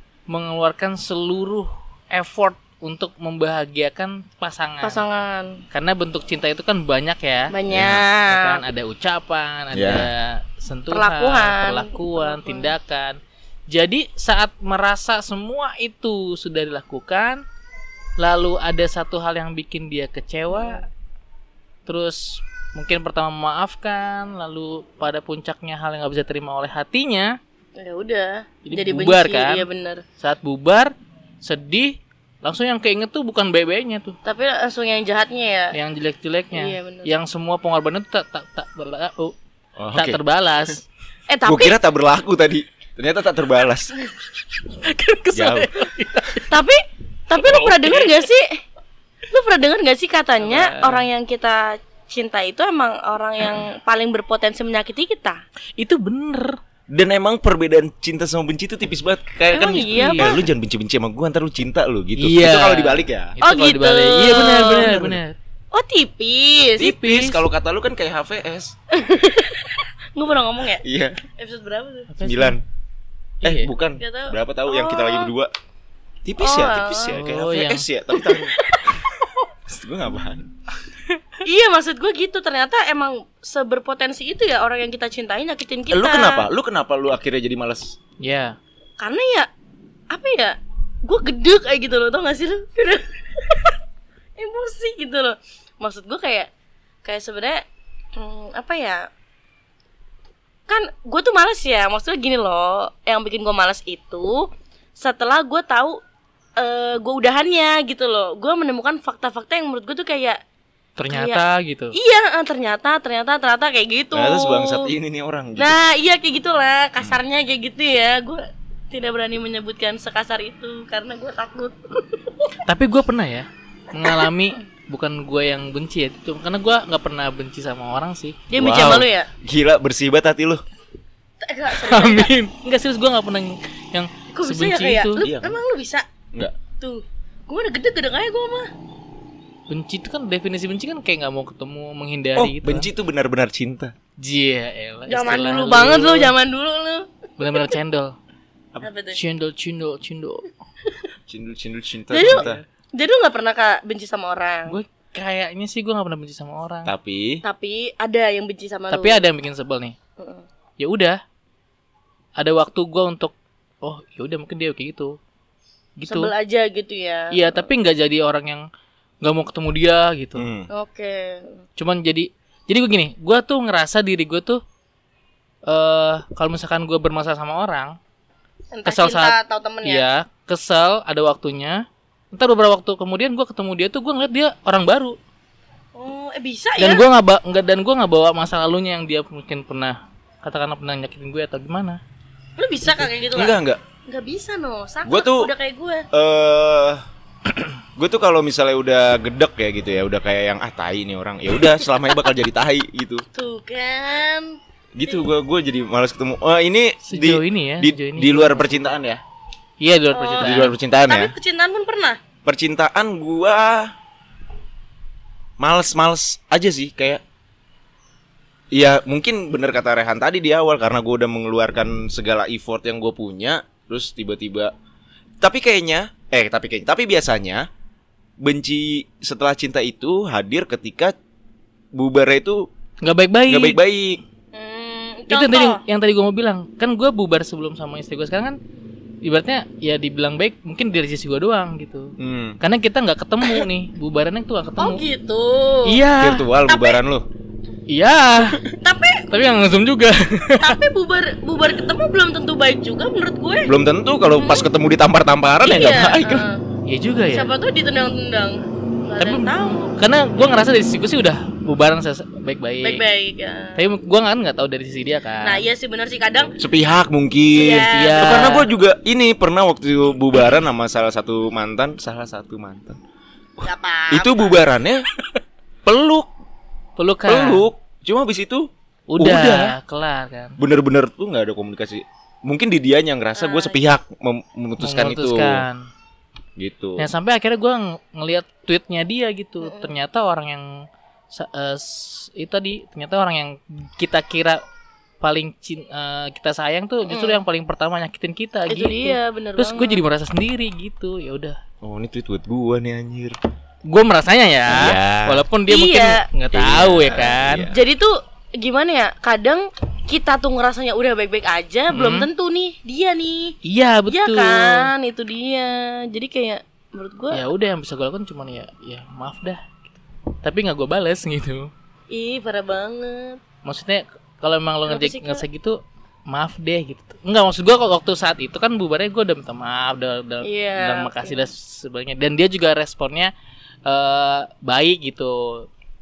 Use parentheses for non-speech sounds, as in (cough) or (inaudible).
mengeluarkan seluruh effort untuk membahagiakan pasangan. Pasangan Karena bentuk cinta itu kan banyak ya. Ya kan banyak. ada ucapan, ada Ya. sentuhan, Ah. Perlakuan. perlakuan, tindakan. Jadi saat merasa semua itu sudah dilakukan, lalu ada satu hal yang bikin dia kecewa, terus mungkin pertama memaafkan, lalu pada puncaknya hal yang nggak bisa terima oleh hatinya, Ya udah. Jadi Jadi bubar, benci kan? Iya bener. saat bubar, sedih, langsung yang keinget tuh bukan baik-baiknya tuh, Tapi langsung yang jahatnya ya. yang jelek-jeleknya, Iya, benar. yang semua pengorbanan tuh tak tak tak berla- oh, Oh, tak terbalas. Eh Gue tapi kira tak berlaku tadi. Ternyata tak (laughs) terbalas. Kan ya. Jauh. tapi tapi lu pernah dengar gak sih lu pernah dengar gak sih katanya Apa? orang yang kita cinta itu emang orang yang paling berpotensi menyakiti kita Itu bener. Dan emang perbedaan cinta sama benci itu tipis banget. Kayak Emang kan iya, "Eh, lu jangan benci-benci sama gua, ntar lu cinta lu gitu. Iya. Itu kalau dibalik ya. Itu Oh, kalau gitu. dibalik. Iya benar benar benar. oh tipis Tipis kalau kata lu kan kayak HVS. gue pernah ngomong ya Iya. episode berapa tuh Sembilan. Eh Iya. bukan. Nggak tahu. Berapa tahu yang kita lagi berdua? Tipis ya, Oh. tipis ya, kayak Oh, HVS ya, tapi (laughs) tahu. Maksud gue nggak paham. iya maksud gue gitu ternyata emang seberpotensi itu ya orang yang kita cintai nyakitin kita Lu kenapa? Lu kenapa lu akhirnya jadi malas? Ya. karena ya apa ya gue gedek kayak gitu loh tau gak sih lu (laughs) emosi gitu loh maksud gue kayak kayak sebenarnya hmm, apa ya kan gue tuh males ya maksudnya gini loh yang bikin gue males itu setelah gue tahu eh gue udahannya gitu loh gue menemukan fakta-fakta yang menurut gue tuh kayak Ternyata gitu. iya eh, ternyata ternyata ternyata kayak gitu Ternyata sebangsat ini nih orang gitu. Nah iya kayak gitulah kasarnya kayak gitu ya gue tidak berani menyebutkan sekasar itu karena gue takut Tapi gue pernah ya mengalami bukan gue yang benci ya, itu karena gue nggak pernah benci sama orang sih. dia benci sama lu ya Gila bersih banget hati lu. enggak serius (laughs) Amin. Enggak serius gue nggak pernah yang Kok bisa ya sebenci kayak itu. lu Iya, kan? emang lu bisa Enggak. tuh gue udah gede-gede aja gue mah Benci itu kan definisi benci kan kayak nggak mau ketemu, menghindari Oh, gitu. benci itu benar-benar cinta. Jia, elah. zaman istilah dulu banget lu zaman dulu lu Bener-bener cendol. apa tuh Cendol, cendol, cendol. Cindul cindul cinta Jadi lu- cinta. jadi lu nggak pernah kak benci sama orang Gue Kayaknya sih gue gak pernah benci sama orang. Tapi Tapi ada yang benci sama Tapi lu. ada yang bikin sebel nih. Mm-mm. Ya udah. Ada waktu gue untuk oh, ya udah mungkin dia kayak gitu. Gitu. Sebel aja gitu ya. Iya, tapi nggak jadi orang yang nggak mau ketemu dia gitu. hmm, Oke. Cuman jadi jadi gue gini, gue tuh ngerasa diri gue tuh eh kalau misalkan gue bermasalah sama orang, Entah Kesel cinta saat- atau temen ya. Iya, kesel, ada waktunya. Ntar beberapa waktu kemudian gue ketemu dia tuh gue ngeliat dia orang baru Oh, eh bisa dan ya. gue nggak ba- nggak- dan gue nggak bawa masa lalunya yang dia mungkin pernah katakanlah pernah nyakitin gue atau gimana. Lu bisa kagak gitu enggak lah. enggak. Enggak bisa no. Sakit Gua tuh- udah kayak gue. Eh (clears throat) gue tuh kalau misalnya udah gedek ya gitu ya, udah kayak yang ah tai nih orang. Ya udah selamanya bakal jadi tai gitu. Tuh kan. Gitu gue gue jadi malas ketemu. Oh, ini di, Sejauh ini ya, di, sejauh ini. di luar percintaan ya. Iya di luar Oh. percintaan. Di luar Kan percintaan ya. Tapi kecintaan pun pernah. Percintaan gua males-males aja sih kayak Ya mungkin bener kata Rehan tadi di awal karena gue udah mengeluarkan segala effort yang gue punya Terus tiba-tiba Tapi kayaknya Eh tapi kayaknya Tapi biasanya Benci setelah cinta itu hadir ketika Bubarnya itu Nggak baik-baik. nggak baik-baik Hmm, Itu yang tadi contoh. yang tadi gue mau bilang kan gue bubar sebelum sama istri gue sekarang kan ibaratnya ya dibilang baik mungkin dari sisi gue doang gitu. hmm. Karena kita nggak ketemu (laughs) nih bubarannya tuh nggak ketemu. Oh gitu. Iya, Virtual Tapi- bubaran lu iya. Tapi Tapi yang zoom juga. tapi bubar bubar ketemu belum tentu baik juga menurut gue. Belum tentu kalau pas ketemu ditampar-tamparan ya nggak baik lah. eh. (laughs) Iya juga ya. Siapa tuh ditendang-tendang. Nggak ada Tapi- Iya. yang tahu. Karena gue ngerasa dari sisi gue sih udah bubaran ses- baik-baik. Baik-baik ya. Tapi gue kan nggak tahu dari sisi dia kan. Nah, iya sih benar sih kadang Sepihak mungkin Iya. Iya. Ya, Karena gue juga ini pernah waktu itu bubaran sama salah satu mantan, salah satu mantan. nggak apa. Itu bubarannya peluk, pelukan. peluk. Cuma abis itu Oh, Udah, Udah. kelar kan. bener-bener tuh nggak ada komunikasi. Mungkin di dia yang ngerasa gue sepihak mem- memutuskan, Memutuskan. itu, gitu. Nah, sampai akhirnya gue ngelihat tweetnya dia gitu. Ternyata orang yang sa- eh, s- itu tadi ternyata orang yang kita kira paling cin- eh, kita sayang tuh justru yang paling pertama nyakitin kita Mm. Itu gitu. dia bener Terus gue banget. jadi merasa sendiri gitu. Ya udah. Oh ini tweet buat gue nih anjir. Gue merasanya ya. Iya. Walaupun dia Iya. mungkin nggak tahu ya kan. Iya. Jadi tuh gimana ya? Kadang kita tuh ngerasanya udah baik-baik aja, belum tentu nih dia nih. Iya, Iya Hmm. betul. kan, itu dia. Jadi kayak menurut gua, ya udah yang bisa gue lakukan cuman ya ya maaf dah tapi nggak gue bales gitu ih parah banget. maksudnya kalau emang lo Kenapa ngerjain sih, Kak? ngerasa gitu maaf deh gitu enggak maksud gue kalau waktu saat itu kan bubarnya gue udah minta maaf udah udah Iya, bilang makasih dan sebagainya dan dia juga responnya eh baik gitu